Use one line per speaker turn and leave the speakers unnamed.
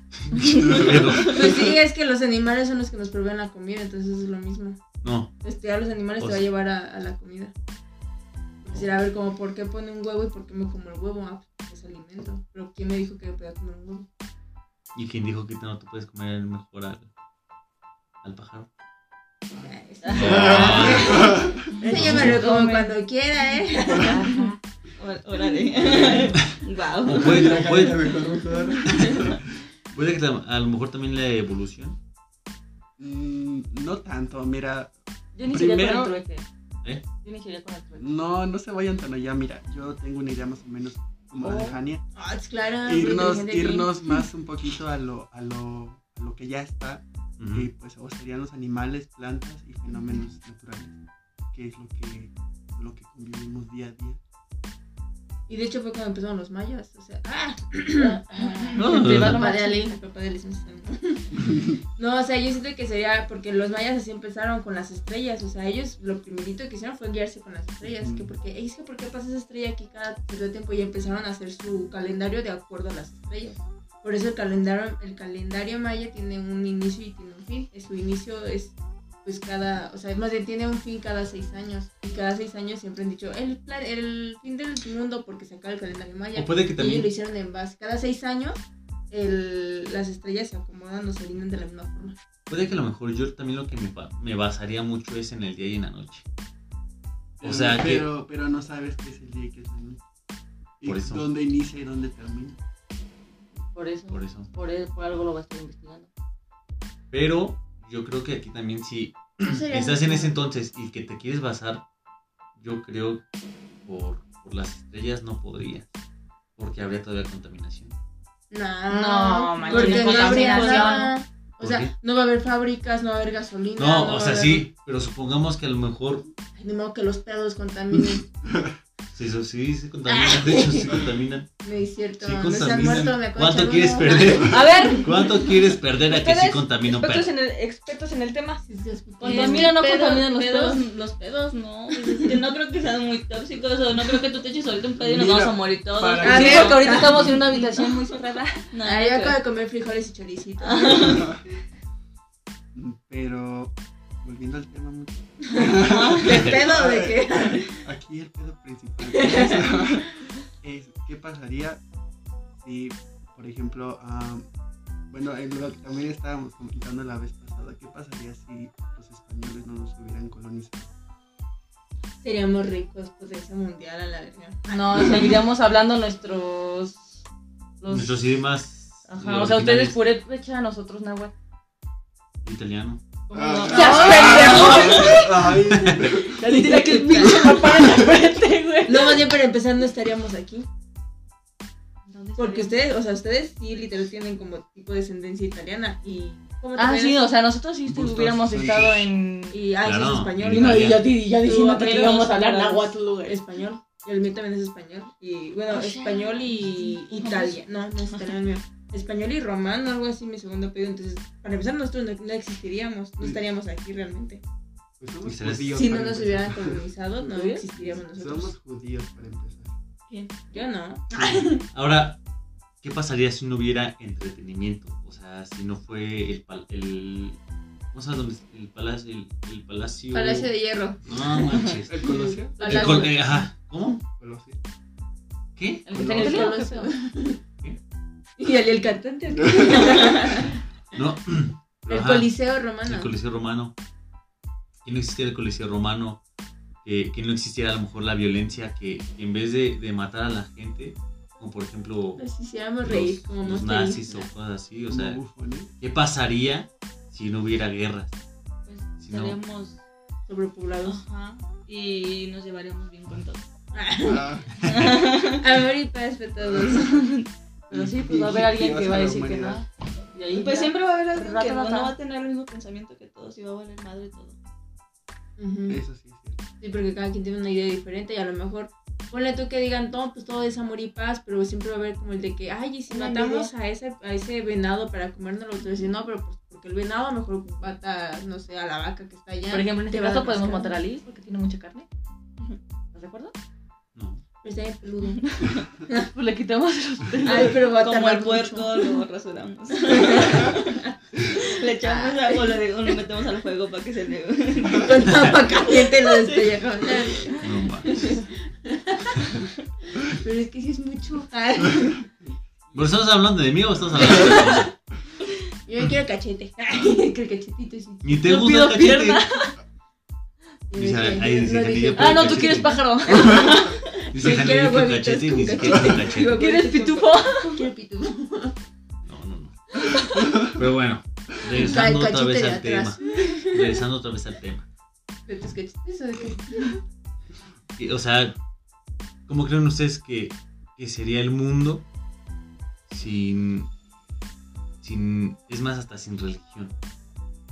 Pero,
pues sí es que los animales son los que nos proveen la comida entonces es lo mismo
no.
estudiar los animales
O
te va a
sea-
llevar a, a la comida. Quisiera ver como por qué pone un huevo y por qué me como el huevo. Ah, pues es alimento. Pero ¿quién me dijo que podía comer un huevo?
¿Y quién dijo que no te puedes comer mejor al, al pájaro?
Ah, Eso
Ah.
eso yo me lo como
Come.
cuando quiera, ¿eh?
Ajá.
Or- Órale. wow.
O puede,
La
o puede-
galleta de Corruptor.
puede que tam- a lo mejor también la evolución.
Mm, no tanto, mira,
Yo iniciaría
Primero-
con el trueque.
¿Eh?
Yo iniciaría con el trueque.
no, no se vayan tan allá, mira, yo tengo una idea más o menos
Oh.
como la de Jania.
Ah, es claro. muy
irnos,
inteligente aquí.
irnos más un poquito a lo, a lo, a lo que ya está
Ujú.
y pues o serían los animales, plantas y fenómenos naturales, que es lo que, lo que convivimos día a día.
Y de hecho fue cuando empezaron los mayas. O sea, ¡ah!
No.
El papá de Ale, el papá de Ale, sí, sí, sí. No, o sea, yo siento que sería porque los mayas así empezaron con las estrellas. O sea, ellos lo primerito que hicieron fue guiarse con las estrellas.
Ujú.
Que porque, es que ¿por qué pasa esa estrella aquí cada cierto tiempo? Y empezaron a hacer su calendario de acuerdo a las estrellas. Por eso el calendario, el calendario maya tiene un inicio y tiene un fin. Su inicio es pues cada, o sea, más bien tiene un fin cada seis años. Y cada seis años siempre han dicho el, pla- el fin del mundo porque se acaba el calendario maya.
O puede que
Y ellos lo
también.
hicieron en base. Cada seis años el- las estrellas se acomodan o se alinean de la misma forma.
Puede que a lo mejor yo también lo que me, ba- me basaría mucho es en el día y en la noche. O sea que-
pero, pero no sabes qué es el día y qué es la noche. Y
Por eso.
dónde inicia y dónde termina.
Por eso.
Por eso.
Por, eso- por algo lo vas a estar investigando.
Pero yo creo que aquí también si
Sería-
estás en ese entonces y que te quieres basar, yo creo por, por las estrellas no podría. Porque habría todavía contaminación.
No,
No, manches,
porque no habría
contaminación.
nada. O
¿Por qué?
sea, no va a haber fábricas, no va a haber gasolina.
No,
va
o
a
sea,
haber-
sí, pero supongamos que a lo mejor
Ay, De modo que los pedos contaminen.
sí, sí, sí, se contaminan. De hecho, sí contaminan.
No es cierto.
Sí
no se han
contaminan.
muerto, me acuerdo de
¿Cuánto
uno.
quieres perder?
Ah.
A ver,
¿Cuánto quieres perder a que sí
Ustedes,
contamina un perro?
expertos en, el, expertos en el tema.
Sí, sí, sí.
¿Contaminan o Pues no
Pedo-
contaminan los
pedos-
pedos? Los pedos no. pues, es que no creo que sean muy tóxicos o no creo que tú te eches ahorita un pedo y nos
Mira,
vamos a morir todos.
para
que-
Ah, sí,
ver.
porque ahorita estamos en una habitación muy cerrada. No,
Ah,
no
yo
creo.
acabo de comer frijoles y choricitos.
Pero volviendo al tema mucho.
¿De pedo o de qué?
Aquí el pedo principal es, es, qué pasaría si, por ejemplo, am, bueno, en lo que también estábamos comentando la vez pasada, qué pasaría si los españoles no nos hubieran colonizado.
Seríamos ricos, potencia mundial a la verga.
No, seguiríamos hablando nuestros. Los,
Nuestros idiomas.
Ajá, o sea, ustedes purepecha, nosotros náhuatl.
Italiano.
Ah,
Ya le diré que el pinche papá en la frente, güey.
No, más bien para empezar no estaríamos aquí. Porque
ustedes
ustedes, o sea, ustedes sí literal tienen como tipo descendencia italiana y ¿cómo te
Ah,
llamas?
sí, o sea, nosotros sí
Gustos,
hubiéramos
sí.
estado en.
y ah,
Claro,
eso es
y
español.
no, y yo
ya
diciéndote que íbamos a hablar
náhuatl, güey.
español. Y el mío también es español. Y bueno,
O sea,
español y Italia. No, no es italiano el mío. Español y romano, algo así, mi segundo apellido. Entonces, para empezar, nosotros no, no existiríamos, no
Sí.
estaríamos aquí realmente.
Pues somos
Ustedes-
judíos
Si no
para
nos
empezar.
hubieran colonizado, no
¿Sí?
existiríamos
Somos
nosotros.
judíos para empezar.
Yo no.
Ahora, ¿qué pasaría si no hubiera entretenimiento? O sea, si no fue el. pal- el ¿Cómo se llama dónde es? El palacio. El, el palacio.
Palacio de Hierro.
No manches.
¿El Colosio?
El col- eh, ajá. ¿Cómo?
Colosio.
¿Qué?
El que está en el
Colosio.
Colosio.
Y el, el cantante. aquí.
No.
el
Ajá.
Coliseo Romano.
El Coliseo Romano. Que no existiera el Coliseo Romano. Que, que no existiera a lo mejor la violencia. Que, que en vez de, de matar a la gente, como por ejemplo
Nos hiciéramos reír
los,
como
los
monstruos.
nazis o cosas así. O
Como
sea,
bufones.
¿qué pasaría si no hubiera guerras?
Pues
Si no-
estaríamos.
sobrepoblados.
Ajá. Y nos llevaríamos bien con todos.
Ah,
Amor y paz para todos.
Pero sí, pues va a haber alguien que va a decir que no. Y ahí
Pues
ya.
siempre va a haber alguien
Rata,
que no,
rata.
no va a tener el mismo pensamiento que todos y va a valer madre todo.
Ujú.
Eso sí es cierto.
Sí, porque cada quien tiene una idea diferente y a lo mejor ponle tú que digan, no, pues todo es amor y paz, pero siempre va a haber como el de que, ay, y si
Una
matamos a ese, a ese venado para comernos los tres, no, pero pues porque el venado mejor mata, no sé, a la vaca que está allá.
Por ejemplo, en este
Te va
caso
a
podemos
rascar.
matar a Liz porque tiene mucha carne. ¿Estás de acuerdo?
No.
Pero está bien peludo.
Pues le quitamos los pelos.
Ay, pero va a
Como
tardar
el puerco lo rasuramos. le echamos agua, lo, de- lo metemos al fuego para que se le.
mucho. Con tapa caliente lo despellejamos.
No manches.
Pero es que sí es mucho. Ay,
¿Pero estás hablando de mí o estás hablando de otra cosa?
yo me quiero cachete. Ay, que el cachetito sí.
Ni te
Yo
gusta
pido
el cachete.
pierna.
Dice,
Yo dije-
ahí dice
no
que
dije-
yo
Ah, no, tú
Cachete.
quieres pájaro.
Dice
Yo quiero
Janine con
huevitos
cachete y
con
ni siquiera
cachete.
con cachete.
Digo,
¿Quieres pitufo?
Quiero pitufo.
No, no, no. Pero bueno,
Ay,
regresando otra
cachete
vez
de
al tema.
atrás.
Regresando otra vez al tema.
¿De tus cachetes o de qué?
Y, O sea, ¿cómo creen ustedes que, que sería el mundo sin, sin. Es más, hasta sin religión.